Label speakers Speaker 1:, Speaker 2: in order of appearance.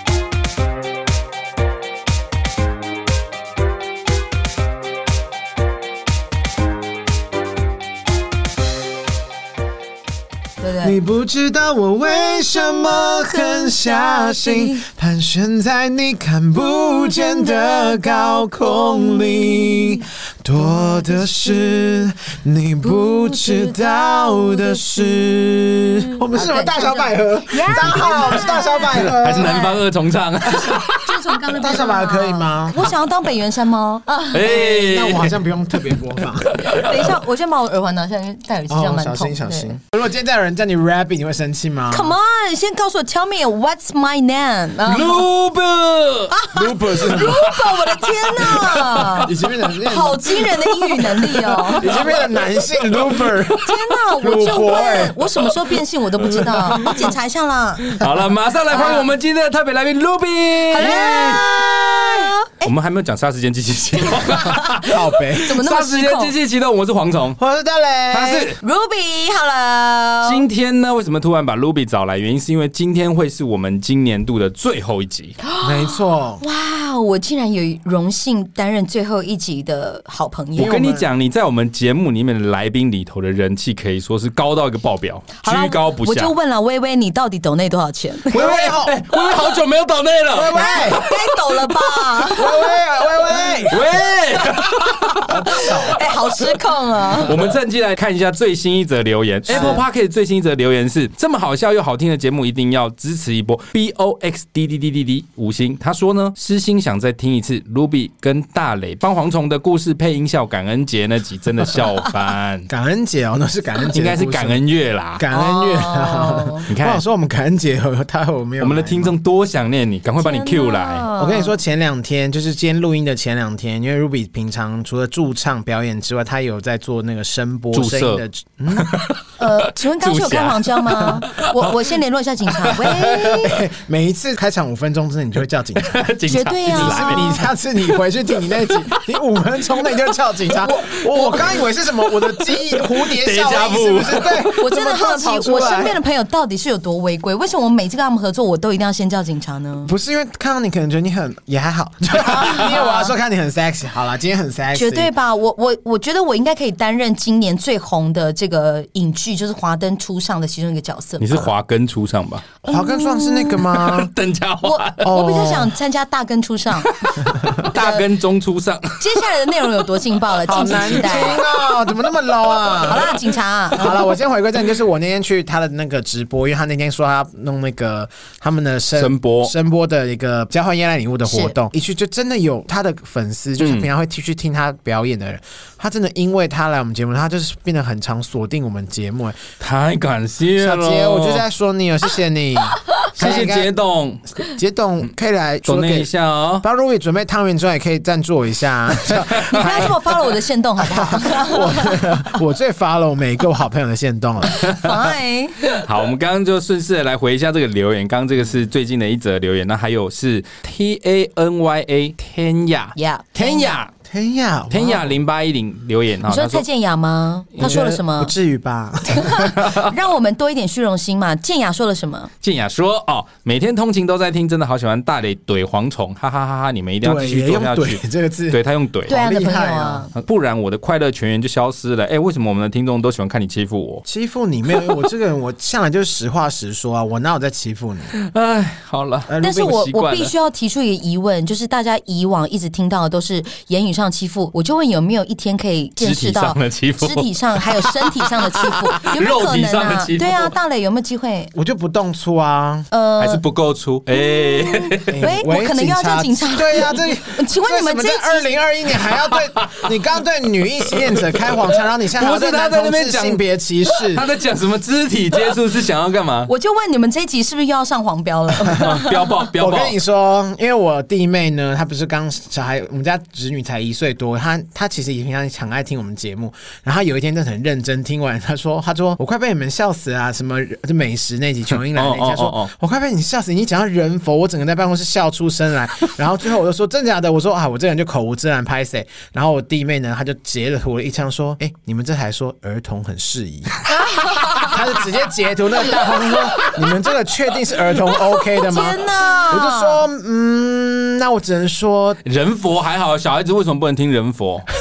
Speaker 1: 对不对？
Speaker 2: 你不知道我为什么狠下心，盘旋在你看不见的高空里，多的是你不知道的事。我们是什么大小百合？大家好，我们是大小百合。
Speaker 3: 还是南方二重唱？ 哎
Speaker 1: 就从刚刚
Speaker 2: 大小百合可以？吗？
Speaker 1: 我想要当北原山猫啊！
Speaker 3: 哎
Speaker 2: 那我好像不用特别播放。
Speaker 1: 等一下，我先把我耳环拿下，因为戴耳机这样
Speaker 2: 哦，
Speaker 1: 蛮
Speaker 2: 小
Speaker 1: 痛。
Speaker 2: 心小心
Speaker 1: 对。
Speaker 2: 如果今天再有人叫你 Rabbit，你会生气 吗
Speaker 1: Come on，先告诉我，Tell me what's my name？啊
Speaker 3: Luber，
Speaker 2: ？Looper 是什么？
Speaker 1: Lupo，我的天 哪
Speaker 2: 你！前面的
Speaker 1: 好惊人的英语能力 哦！
Speaker 2: 你这边的男性 Looper，
Speaker 1: 天哪，我就
Speaker 2: 鲁伯哎
Speaker 1: 问，我什么时候变性我都不知 道，我检查一下啦。
Speaker 3: 好了，马上来欢迎我们今天的特别来宾 Ruby。我们还没有讲杀时间机器启动，
Speaker 2: 好呗。
Speaker 1: 哎怎么那
Speaker 3: 杀
Speaker 1: 么
Speaker 3: 时
Speaker 1: 失
Speaker 3: 间
Speaker 1: 控哎
Speaker 3: 机器启动，我是蝗虫，
Speaker 2: 我是大雷，
Speaker 3: 他是。
Speaker 1: ？Ruby，Hello，
Speaker 3: 今天呢，为什么突然把 Ruby 找来？原因是因为今天会是我们今年度的最后一集。
Speaker 2: 没错，
Speaker 1: 哇，我竟然有荣幸担任最后一集的好朋友
Speaker 3: 我。跟你讲，你在我们节目里面的来宾里头的人气可以说是高到一个爆表，
Speaker 1: 好啦
Speaker 3: 居高不
Speaker 1: 我
Speaker 3: 下
Speaker 1: 就。问了微微，你到底抖内多少钱？
Speaker 2: 微微哦，
Speaker 3: 哎微微好久没有抖内
Speaker 2: 微
Speaker 3: 了，
Speaker 2: 微，
Speaker 1: 该抖了吧？
Speaker 2: 微微，微微，，
Speaker 3: 喂。
Speaker 1: 哎、好失控啊！
Speaker 3: 我们正经来看一下最新一则留言，Apple Park 最新一则留言是：这么好笑又好听的节目，一定要支持一波。B O X D D D D D 五星，他说呢，私心想再听一次 Ruby 跟大磊帮蝗虫的故事配音效，感恩节那集真的笑翻
Speaker 2: 感恩节哦，那是感恩节，
Speaker 3: 应该是感，恩月啦。
Speaker 2: 感恩月啊。
Speaker 1: 哦
Speaker 3: 你
Speaker 2: 我
Speaker 3: 看
Speaker 2: 想，说我们感恩节有他有没有？
Speaker 3: 我们的听。众多想念你，赶快把你 Q 来。
Speaker 2: 我跟你说，前两天就是今天录音的前两天，因为 Ruby 平常除了驻唱表演之外，他也有在做那个声波
Speaker 3: 注射
Speaker 2: 声音的，嗯，
Speaker 1: 呃，请问刚是有
Speaker 3: 住下
Speaker 1: 开黄腔吗？我我先联络一下警 察。喂，
Speaker 2: 每一次开场五分钟之内，你就会叫警察。
Speaker 3: 警
Speaker 1: 绝
Speaker 3: 察
Speaker 1: 对
Speaker 3: 一直
Speaker 1: 啊
Speaker 3: 来，
Speaker 2: 你下次你回去听你那 一集，你五分钟内就叫警察。我我刚以为是什么，我的记 忆蝴蝶效应是不是？对，
Speaker 1: 我真的好奇
Speaker 2: 怎么突然跑，出
Speaker 1: 我
Speaker 2: 来
Speaker 1: 身边的朋友到底是有多违规？为什么我每次跟他们合作，我都一定要先叫警 察呢？
Speaker 2: 不是因为看到你，可能觉得你很也还 好，因为我要说看你很 sexy。好啦，今天很 sexy，
Speaker 1: 绝对吧！我我我觉得我应该可以担任今年最红的这个影剧，就是《华灯初上》的其中一个角色吧。
Speaker 3: 你是华根出上吧？
Speaker 2: 华根创是那个 吗？
Speaker 3: 邓家
Speaker 1: 我
Speaker 3: 华，
Speaker 1: 我比较想参加大根初上，
Speaker 3: 大根中 出上，
Speaker 1: 接下来的内容有多劲爆了，敬
Speaker 2: 好
Speaker 1: 请
Speaker 2: 难
Speaker 1: 期
Speaker 2: 听
Speaker 1: 待。
Speaker 2: 哦，怎么那么 low
Speaker 1: 好
Speaker 2: 啊？
Speaker 1: 啦，警察、
Speaker 2: 好了，我先回归正，就是我那天去他的那个直播，因为他那天说他弄那个他们的声
Speaker 3: 声波
Speaker 2: 声波的一个交换恋爱礼物的活动，一去就真的有他的粉丝，
Speaker 3: 嗯
Speaker 2: 就是平常会去听他表演的人，他真的因为他来我们节目，他就是变得很常锁定我们节目。哎
Speaker 3: 太感谢
Speaker 2: 小
Speaker 3: 了，
Speaker 2: 杰，我就在说你哦，谢谢 你，
Speaker 3: 谢啊谢杰董，
Speaker 2: 杰董可以来
Speaker 3: 总
Speaker 2: 准
Speaker 3: 那
Speaker 2: 备
Speaker 3: 一下哦。
Speaker 2: 帮 Ruby 准备汤圆之外，也可以赞助我一 下。
Speaker 1: 你不要这么发了我的线动好不好？
Speaker 2: 我 我最发了我每一个我好朋友的线动 了。
Speaker 1: 哎，
Speaker 3: 好，我们刚刚就顺势地来回一下这个留言。刚刚这个是最近的一则留言，那还有是 T A N Y A 天雅
Speaker 1: Yeah，
Speaker 3: 天雅
Speaker 2: 天呀，
Speaker 3: 天雅零八一零留言啊，
Speaker 1: 你说蔡健雅吗？
Speaker 2: 我
Speaker 1: 她说了什
Speaker 2: 觉得
Speaker 1: 么
Speaker 2: 不？至于吧？
Speaker 1: 让我们多一点虚荣心嘛。健雅说了什么？
Speaker 3: 健雅说哦，每天通勤都在听，真的好喜欢大磊怼蝗虫，哈哈哈哈！你们一定要继
Speaker 2: 对，
Speaker 3: 续
Speaker 2: 也
Speaker 3: 做
Speaker 2: 用
Speaker 3: 下去。
Speaker 2: 怼这个字，
Speaker 3: 对他用怼，
Speaker 1: 对岸的朋友
Speaker 2: 厉害
Speaker 1: 啊
Speaker 2: 啊，
Speaker 3: 不然我的快乐全员就消失了。哎，为什么我们的听众都喜欢看你欺负我？
Speaker 2: 欺负你没有？因为我这个人，我向来就是实话实说啊，我哪有在欺负你？
Speaker 3: 哎，好了，
Speaker 2: 呃
Speaker 1: 但是
Speaker 2: 如果
Speaker 1: 我
Speaker 3: 习惯
Speaker 1: 我
Speaker 3: 了
Speaker 1: 必须要提出一个疑问，就是大家以往一直听到的都是言语上上欺负，我就问有没有一天可以见识到
Speaker 3: 肢体上的欺负
Speaker 1: 肢体上还有身体上的欺 负，有没有可
Speaker 3: 肉体
Speaker 1: 能
Speaker 3: 上的
Speaker 1: 啊
Speaker 3: 欺？负
Speaker 1: 对啊，大磊有没有机会？
Speaker 2: 我就不动粗啊。哎
Speaker 1: 呃
Speaker 3: 还是不够粗？哎、
Speaker 1: 喂我可能又要叫警察，
Speaker 2: 对呀、这里
Speaker 1: 请问你们
Speaker 2: 为什么在二
Speaker 1: 这
Speaker 2: 零二一年还要对你刚刚对女异性恋者开黄腔，然后你现在还要对
Speaker 3: 不是他
Speaker 2: 男
Speaker 3: 在那
Speaker 2: 同
Speaker 3: 边
Speaker 2: 志
Speaker 3: 讲
Speaker 2: 性别歧视？
Speaker 3: 他在讲什么肢体接触是想要干嘛？啊
Speaker 1: 我就问你们这一集是不是又要上黄标了？
Speaker 3: 标报标
Speaker 2: 我
Speaker 3: 报
Speaker 2: 跟，你说，因为我弟妹呢，她不是刚小孩，我们家侄女才一岁多，她她其实也平常很爱听我们节目，然后她有一天真的很认真听完，她说她说我快被你们笑死啊，什么就美食那集琼英来那集，
Speaker 3: 哦哦
Speaker 2: 她说、
Speaker 3: 哦哦
Speaker 2: 我快被你笑死，你讲到人佛，我整个在办公室笑出声来，然后最后我就说真假的，我说啊我这人就口无遮拦拍谁，然后我弟妹呢，她就截了图了一枪说，哎、你们这还说儿童很适宜。 她就直接截图那个大红说：“你们这个确定是儿童 OK 的吗？”
Speaker 1: 天哪！
Speaker 2: 我就说，嗯，那我只能说，
Speaker 3: 人佛还好，小孩子为什么不能听人 佛？